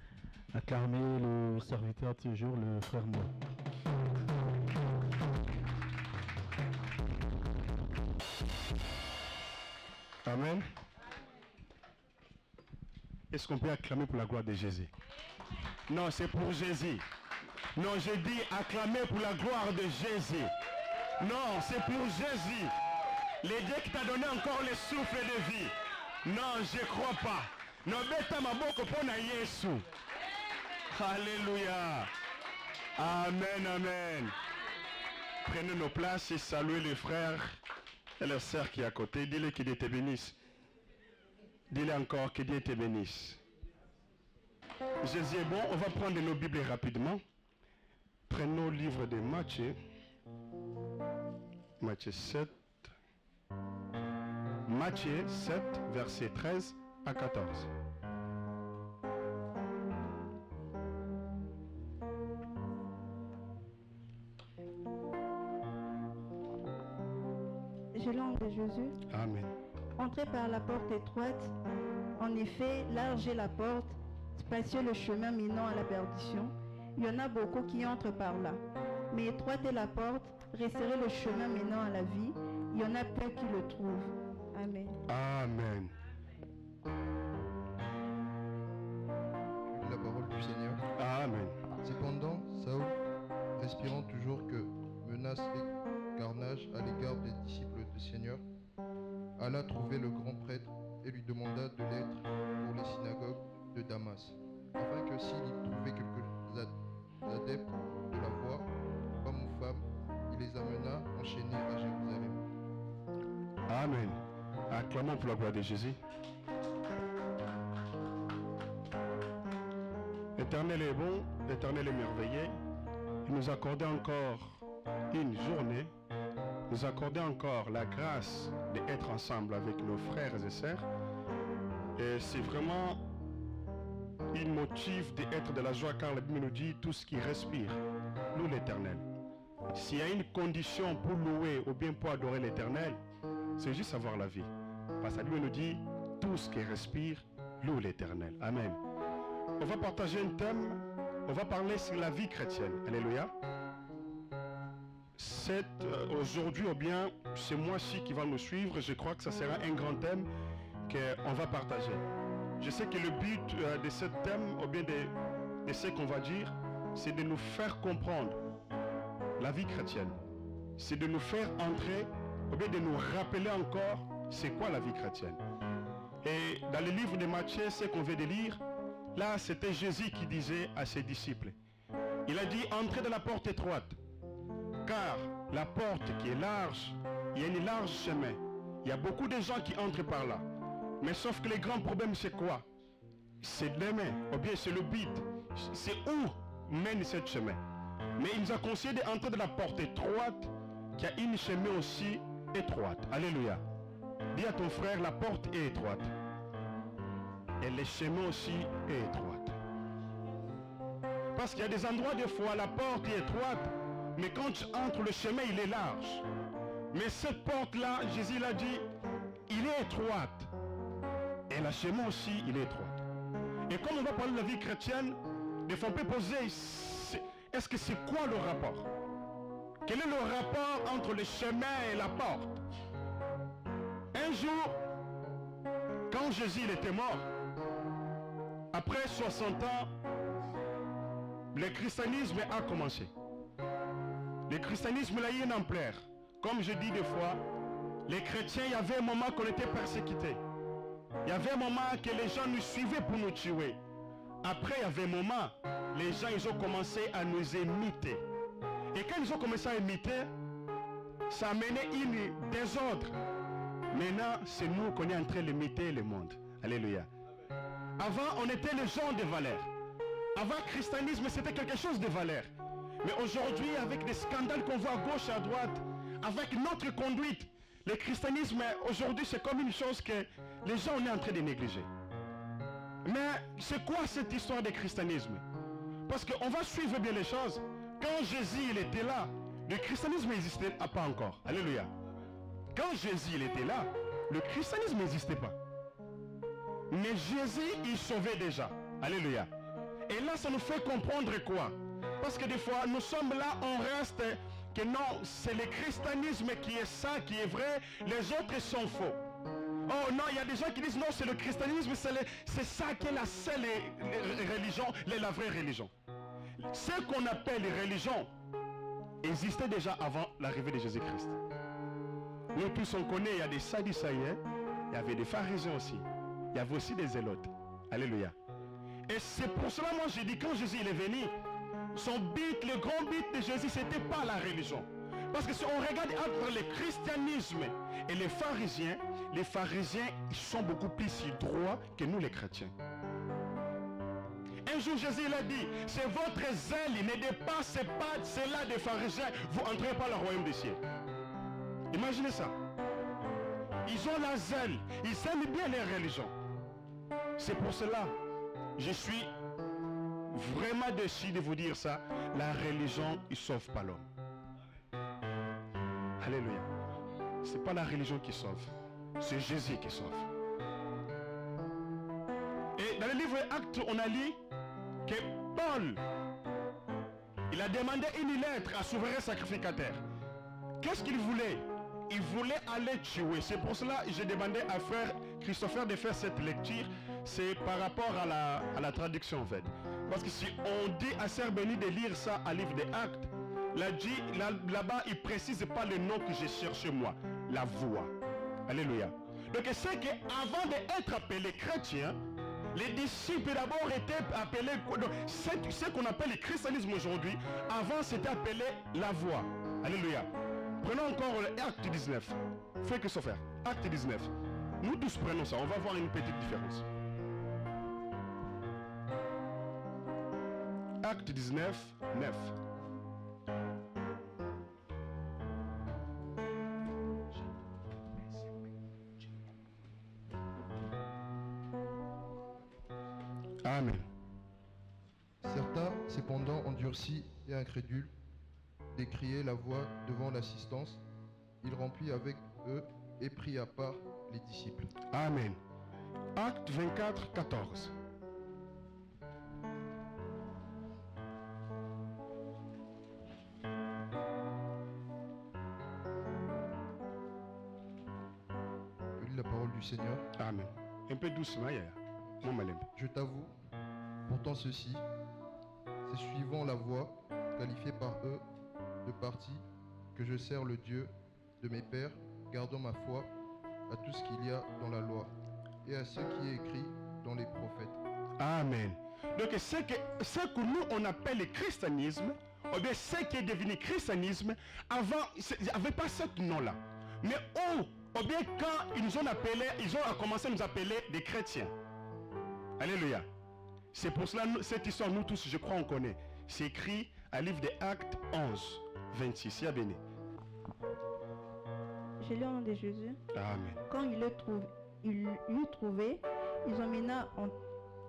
acclamer le serviteur de ce jour, le frère Mo. Amen. Est-ce qu'on peut acclamer pour la gloire de Jésus? Non, c'est pour Jésus. Non, j'ai dit acclamer pour la gloire de Jésus. Non, c'est pour Jésus. Le Dieu qui t'a donné encore le souffle de vie. Non, je crois pas. Non, beta maboko pona Yesu. Alléluia. Amen, amen. Prenez nos places et saluez les frères et leurs sœurs qui est à côté. Dis-le que Dieu te bénisse. Dis-le encore que Dieu te bénisse. Jésus est bon. On va prendre nos Bibles rapidement. Prenons le livre de Matthieu. Matthieu 7. Matthieu 7, verset 13 à 14. Je langue de Jésus. Amen. Entrez par la porte étroite. En effet, large est la porte, spacieux le chemin menant à la perdition. Il y en a beaucoup qui entrent par là. Mais étroite est la porte, resserré le chemin menant à la vie. Il y en a peu qui le trouvent. Amen. La parole du Seigneur. Amen. Cependant, Saül, respirant toujours que menace et carnage à l'égard des disciples du Seigneur, alla trouver le grand prêtre et lui demanda de l'aide pour les synagogues de Damas, afin que s'il y trouvait quelques ad- adeptes de la foi, hommes ou femmes, il les amena enchaînés à Jérusalem. Amen. Acclamons pour la gloire de Jésus. L'éternel est bon, l'éternel est merveilleux. Il nous accordait encore une journée, nous accordait encore la grâce d'être ensemble avec nos frères et sœurs. Et c'est vraiment une motif d'être de la joie car la Bible nous dit tout ce qui respire, loue l'éternel. S'il y a une condition pour louer ou bien pour adorer l'éternel, c'est juste avoir la vie. Parce que la nous dit, tout ce qui respire, loue l'éternel. Amen. On va partager un thème, on va parler sur la vie chrétienne. Alléluia. C'est euh, aujourd'hui ou bien c'est moi-ci qui va nous suivre. Je crois que ça sera un grand thème qu'on va partager. Je sais que le but euh, de ce thème, ou bien de, de ce qu'on va dire, c'est de nous faire comprendre la vie chrétienne. C'est de nous faire entrer, ou bien de nous rappeler encore c'est quoi la vie chrétienne? Et dans le livre de Matthieu, ce qu'on vient de lire, là c'était Jésus qui disait à ses disciples, il a dit entrez de la porte étroite, car la porte qui est large, il y a une large chemin. Il y a beaucoup de gens qui entrent par là. Mais sauf que le grand problème c'est quoi? C'est demain, ou bien c'est le but. C'est où mène ce chemin? Mais il nous a conseillé d'entrer de la porte étroite, qui a une chemin aussi étroite. Alléluia. Dis à ton frère, la porte est étroite. Et le chemin aussi est étroite. Parce qu'il y a des endroits, des fois, la porte est étroite, mais quand tu entres, le chemin, il est large. Mais cette porte-là, Jésus l'a dit, il est étroite. Et le chemin aussi, il est étroite. Et comme on va parler de la vie chrétienne, des fois on peut poser, est-ce que c'est quoi le rapport? Quel est le rapport entre le chemin et la porte? Un jour, quand Jésus il était mort, après 60 ans, le christianisme a commencé. Le christianisme a eu une ampleur. Comme je dis des fois, les chrétiens, il y avait un moment qu'on était persécutés. Il y avait un moment que les gens nous suivaient pour nous tuer. Après, il y avait un moment, les gens, ils ont commencé à nous imiter. Et quand ils ont commencé à imiter, ça a mené une désordre. Maintenant, c'est nous qu'on est en train d'imiter le monde. Alléluia. Avant, on était les gens de valeur. Avant, le christianisme, c'était quelque chose de valeur. Mais aujourd'hui, avec des scandales qu'on voit à gauche à droite, avec notre conduite, le christianisme, aujourd'hui, c'est comme une chose que les gens, on est en train de négliger. Mais c'est quoi cette histoire de christianisme? Parce qu'on va suivre bien les choses. Quand Jésus, il était là, le christianisme n'existait pas encore. Alléluia. Quand Jésus, il était là, le christianisme n'existait pas. Mais Jésus, il sauvait déjà. Alléluia. Et là, ça nous fait comprendre quoi? Parce que des fois, nous sommes là, on reste que non, c'est le christianisme qui est ça, qui est vrai, les autres sont faux. Oh non, il y a des gens qui disent non, c'est le christianisme, c'est ça qui est la seule religion, la vraie religion. Ce qu'on appelle les religions existait déjà avant l'arrivée de Jésus-Christ. Nous tous on connaît, il y a des sadducéens, il y avait des pharisiens aussi, il y avait aussi des zélotes. Alléluia. Et c'est pour cela, moi, j'ai dit, quand Jésus est venu, son but, le grand but de Jésus, ce n'était pas la religion. Parce que si on regarde entre le christianisme et les pharisiens, les pharisiens ils sont beaucoup plus droits que nous les chrétiens. Un jour Jésus l'a dit, c'est votre zèle, ne dépasse pas cela des pharisiens, vous entrez pas dans le royaume des cieux. Imaginez ça. Ils ont la zèle, ils aiment bien les religions. C'est pour cela, je suis vraiment déçu de vous dire ça. La religion, ne sauve pas l'homme. Alléluia. Ce n'est pas la religion qui sauve. C'est Jésus qui sauve. Et dans le livre Actes, on a lu que Paul, il a demandé une lettre à souverain sacrificateur. Qu'est-ce qu'il voulait? Il voulait aller tuer. C'est pour cela que j'ai demandé à frère Christopher de faire cette lecture. C'est par rapport à la, traduction en fait. Parce que si on dit à Sœur Béni de lire ça à livre des actes, là-bas, il ne précise pas le nom que j'ai cherché moi, la voix. Alléluia. Donc c'est qu'avant d'être appelé chrétien, les disciples d'abord étaient appelés, c'est ce qu'on appelle le christianisme aujourd'hui, avant c'était appelé la voix. Alléluia. Prenons encore l'acte 19. Fais que faire. Acte 19. Nous tous prenons ça, on va voir une petite différence. Acte 19, 9. Amen. Certains, cependant endurcis et incrédules, décriaient la voix devant l'assistance. Il remplit avec eux et prit à part les disciples. Amen. Acte 24, 14. Je lis la parole du Seigneur. Amen. Un peu doucement. Je t'avoue, pourtant ceci, c'est suivant la voie qualifiée par eux de parti que je sers le Dieu de mes pères, gardant ma foi à tout ce qu'il y a dans la loi et à ce qui est écrit dans les prophètes. Amen. Donc ce que, ce que nous on appelle le christianisme, ou bien ce qui est devenu christianisme, avant, il n'y avait pas ce nom-là. Mais où, ou bien quand ils nous ont appelé, ils ont commencé à nous appeler des chrétiens. Alléluia. C'est pour cela, cette histoire, nous tous, je crois, on connaît. C'est écrit à livre des Actes 11, 26. Ya béni. Je au nom de Jésus. Amen. Quand il le trouve, il l'eut trouvé, emmena en-